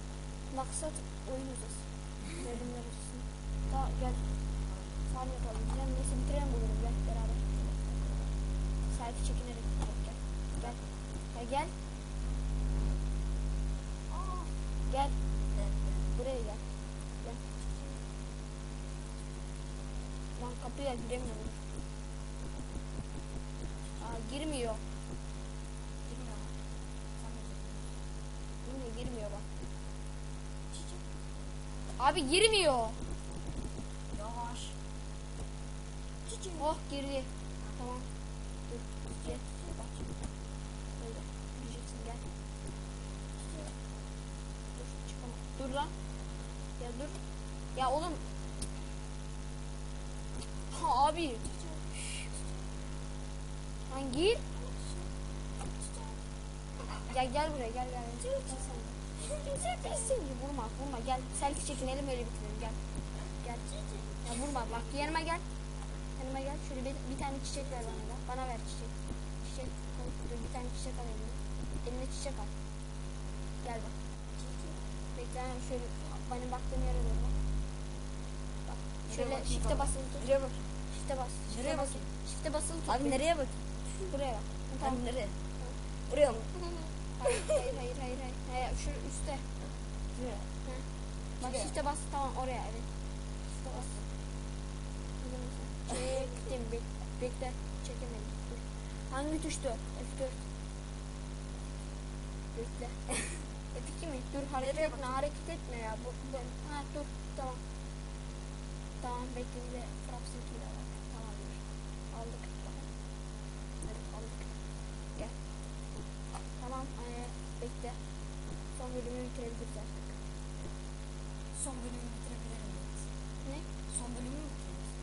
Maksat oyun uzasın. Bölümler uzasın. Daha gel. Farm yapalım. Gel neyse bitirelim bu bölümü. Gel beraber. Selfie çekinerek. Gel. Gel. Gel. Aa. Gel. Evet. Buraya gel. Gel. Lan kapıya giremiyorum. Aa. Girmiyor mu? Sen de gir. Girmiyor, bak. Abi girmiyor. Yavaş. Çiçek. Oh girdi. Tamam. Dur. Gel. Bak. Böyle. Gireceksin gel. Dur çıkamam. Dur lan. Ya dur. Ya oğlum. Ha abi. Lan gir. Ya gel buraya gel gel. Gel sen vurma vurma gel. Selfie çekinelim öyle bitirelim gel. Gel. Ya vurma bak yanıma gel. Yanıma gel. Şöyle bir, bir tane çiçek ver bana da. Bana ver çiçek. Çiçek. Dur bir tane çiçek al eline. Eline çiçek al. Gel bak. Bekle şöyle benim baktığım yere doğru bak. Bak. Şöyle shift'e basılı tut. Nereye bak? Shift'e bas. Nereye bakayım? Shift'e basılı tut. Abi nereye bak? Buraya bak. Tamam Tamam. nereye? Buraya mı? Hayır hayır hayır hayır. hayır. Hayır, şu üstte. Buraya. Bak Şuraya. shift'e bas. Tamam oraya evet. Shift'e bas. Çektim. Bek bekle. Çekemedim. Dur. Hangi tuştu? F4. Bekle. F2 mi? Dur hareket Nereye etme. Hareket etme ya. Bu, ben. Ha dur. Tamam. Tamam bekle bir de Fraps'ın ile bak. Tamam dur. Aldık. Bakın. Evet aldık. Gel. Tamam. Bekle. Son bölümü bitirebiliriz artık. Son bölümü